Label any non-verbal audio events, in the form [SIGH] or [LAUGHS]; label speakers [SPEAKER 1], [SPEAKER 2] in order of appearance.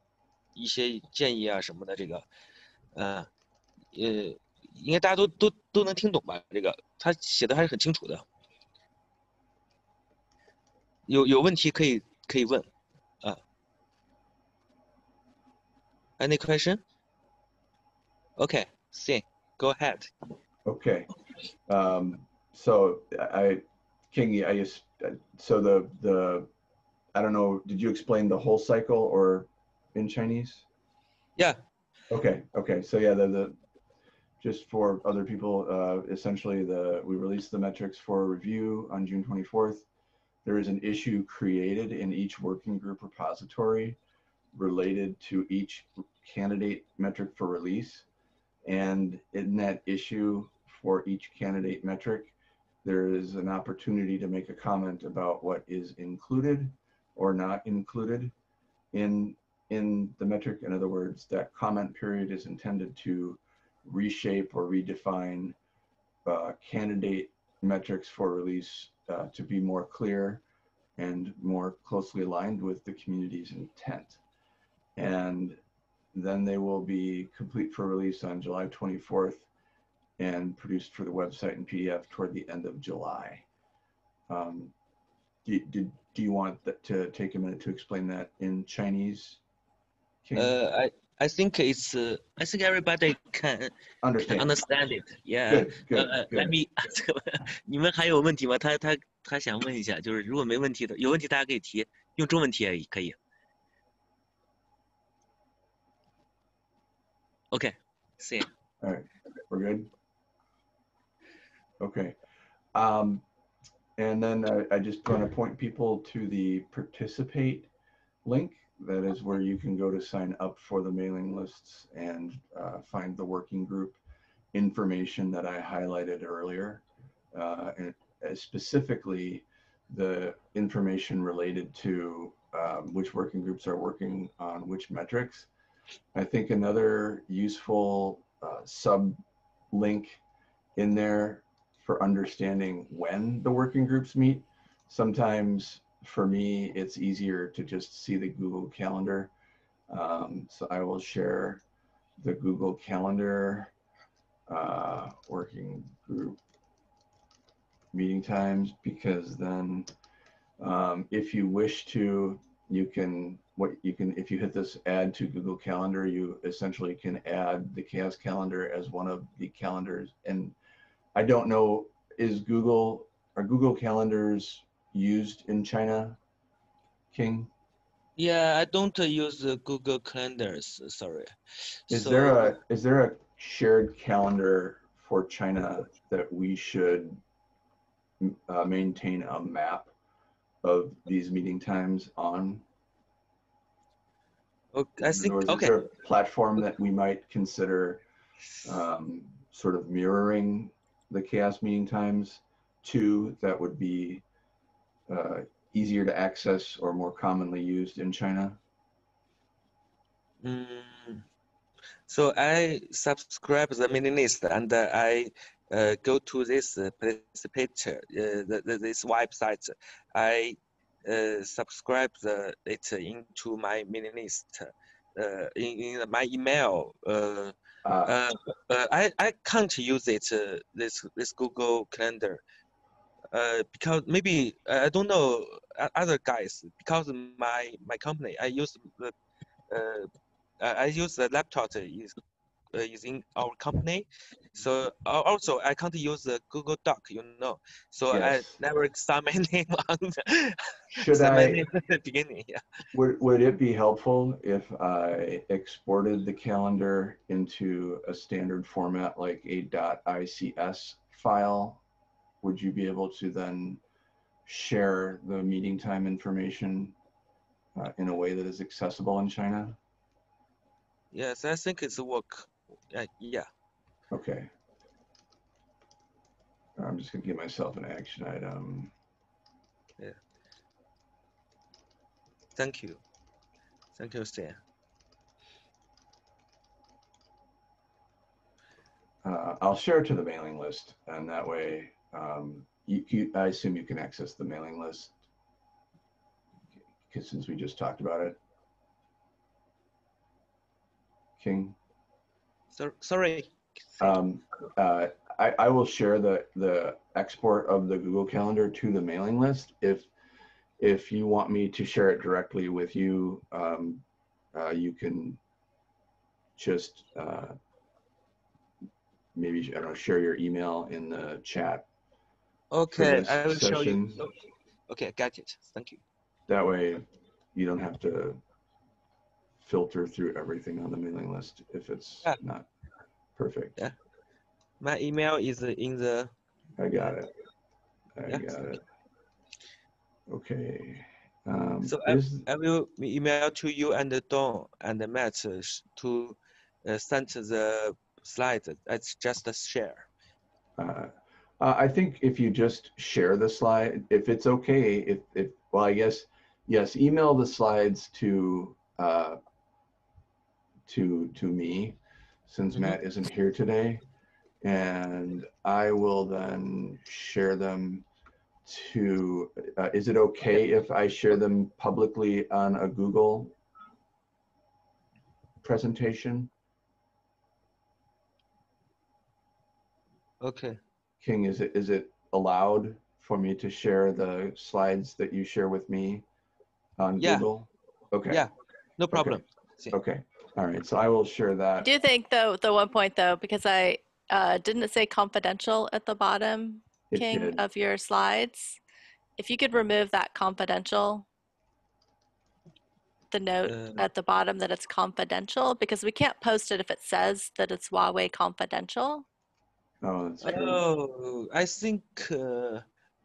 [SPEAKER 1] 一些建议啊什么的，这个，呃。呃，应该大家都都都能听懂吧？这个他写的还是很清楚的。有有问题可以可以问，啊。Any question? Okay, Sing, go ahead.
[SPEAKER 2] Okay. Um, so I, Kingy, I just, so the, the, I don't know, did you explain the whole cycle or in Chinese?
[SPEAKER 1] Yeah.
[SPEAKER 2] Okay, okay. So yeah, the, the, just for other people, uh, essentially the, we released the metrics for review on June 24th. There is an issue created in each working group repository related to each candidate metric for release. And in that issue for each candidate metric, there is an opportunity to make a comment about what is included or not included in in the metric. In other words, that comment period is intended to reshape or redefine uh, candidate metrics for release uh, to be more clear and more closely aligned with the community's intent. And then they will be complete for release on July 24th and produced for the website and PDF toward the end of July. Um, do, do, do you want to take a minute to explain that in Chinese?
[SPEAKER 1] Uh, I, I think it's uh, I think everybody can understand, can
[SPEAKER 2] understand
[SPEAKER 1] it. Yeah.
[SPEAKER 2] Good, good,
[SPEAKER 1] uh. uh
[SPEAKER 2] let
[SPEAKER 1] me ask. [LAUGHS] 你们还有问题吗？他他他想问一下，就是如果没问题的，有问题大家可以提，用中文提也可以。Okay. See.
[SPEAKER 2] All right. We're good. Okay. Um, and then I, I just want to point people to the participate link. That is where you can go to sign up for the mailing lists and uh, find the working group information that I highlighted earlier. Uh, and uh, specifically the information related to um, which working groups are working on which metrics. I think another useful uh, sub link in there for understanding when the working groups meet. Sometimes for me, it's easier to just see the Google Calendar. Um, so I will share the Google Calendar uh, working group meeting times because then um, if you wish to, you can what you can if you hit this add to Google Calendar, you essentially can add the CHAOSS Calendar as one of the calendars. And I don't know is Google are Google calendars used in China, King?
[SPEAKER 1] Yeah, I don't uh, use uh, Google calendars. Sorry.
[SPEAKER 2] Is
[SPEAKER 1] So-
[SPEAKER 2] there a is there a shared calendar for China that we should uh, maintain a map of these meeting times on?
[SPEAKER 1] Okay, I think okay.
[SPEAKER 2] there a platform that we might consider um, sort of mirroring the CHAOSS meeting times Two, that would be uh, easier to access or more commonly used in China?
[SPEAKER 1] Mm, so I subscribe the mailing list and uh, I uh, go to this uh, participator, uh, the, the, this website. I uh, subscribe the, it into my mailing list. Uh, in, in my email, uh,
[SPEAKER 2] Uh,
[SPEAKER 1] uh, I, I can't use it, uh, this, this Google Calendar. Uh, because maybe I don't know other guys because my my company I use the I use the laptop is is in our company, so al- also I can't use the Google Doc, you know. So
[SPEAKER 2] Yes. [LAUGHS] [LAUGHS]
[SPEAKER 1] I never sign my name on the,
[SPEAKER 2] Should I,
[SPEAKER 1] the beginning. Yeah.
[SPEAKER 2] would, would it be helpful if I exported the calendar into a standard format like a .ics file? Would you be able to then share the meeting time information uh, in a way that is accessible in China?
[SPEAKER 1] Yes, I think it's a work. Uh, yeah.
[SPEAKER 2] Okay. I'm just gonna give myself an action item. Yeah.
[SPEAKER 1] Thank you. Thank you, Stan.
[SPEAKER 2] Uh, I'll share it to the mailing list, and that way, um, you, you, I assume you can access the mailing list. Because since we just talked about it. King,
[SPEAKER 1] So, sorry.
[SPEAKER 2] um, uh, I, I will share the, the export of the Google Calendar to the mailing list. If, if you want me to share it directly with you, um, uh, you can just, uh, maybe, I don't know, share your email in the chat.
[SPEAKER 1] Okay, I will show you.
[SPEAKER 2] session.
[SPEAKER 1] Okay, got it. Thank you.
[SPEAKER 2] That way you don't have to filter through everything on the mailing list if it's
[SPEAKER 1] Yeah.
[SPEAKER 2] not perfect.
[SPEAKER 1] Yeah. My email is in the.
[SPEAKER 2] I got it. I
[SPEAKER 1] Yeah.
[SPEAKER 2] got it. Okay. Um,
[SPEAKER 1] So I,
[SPEAKER 2] is,
[SPEAKER 1] I will email to you and the Don and Matt to uh, send the slides. It's just a share.
[SPEAKER 2] uh, uh, I think if you just share the slide, if it's okay, if, if, well, I guess, yes, email the slides to, uh, to, to me, since
[SPEAKER 1] Mhm.
[SPEAKER 2] Matt isn't here today. And I will then share them to, uh, is it okay if I share them publicly on a Google presentation?
[SPEAKER 1] Okay.
[SPEAKER 2] King, is it, is it allowed for me to share the slides that you share with me on
[SPEAKER 1] Yeah.
[SPEAKER 2] Google? Okay.
[SPEAKER 1] Yeah, no problem. See.
[SPEAKER 2] Okay, all right, so I will share that.
[SPEAKER 3] I
[SPEAKER 2] that.
[SPEAKER 3] do you think though, the one point though, because I, uh, didn't it say confidential at the bottom,
[SPEAKER 2] It
[SPEAKER 3] King,
[SPEAKER 2] did.
[SPEAKER 3] of your slides? If you could remove that confidential, the note
[SPEAKER 1] Uh,
[SPEAKER 3] at the bottom that it's confidential, because we can't post it if it says that it's Huawei confidential.
[SPEAKER 2] Oh, that's true.
[SPEAKER 1] Oh, I think uh,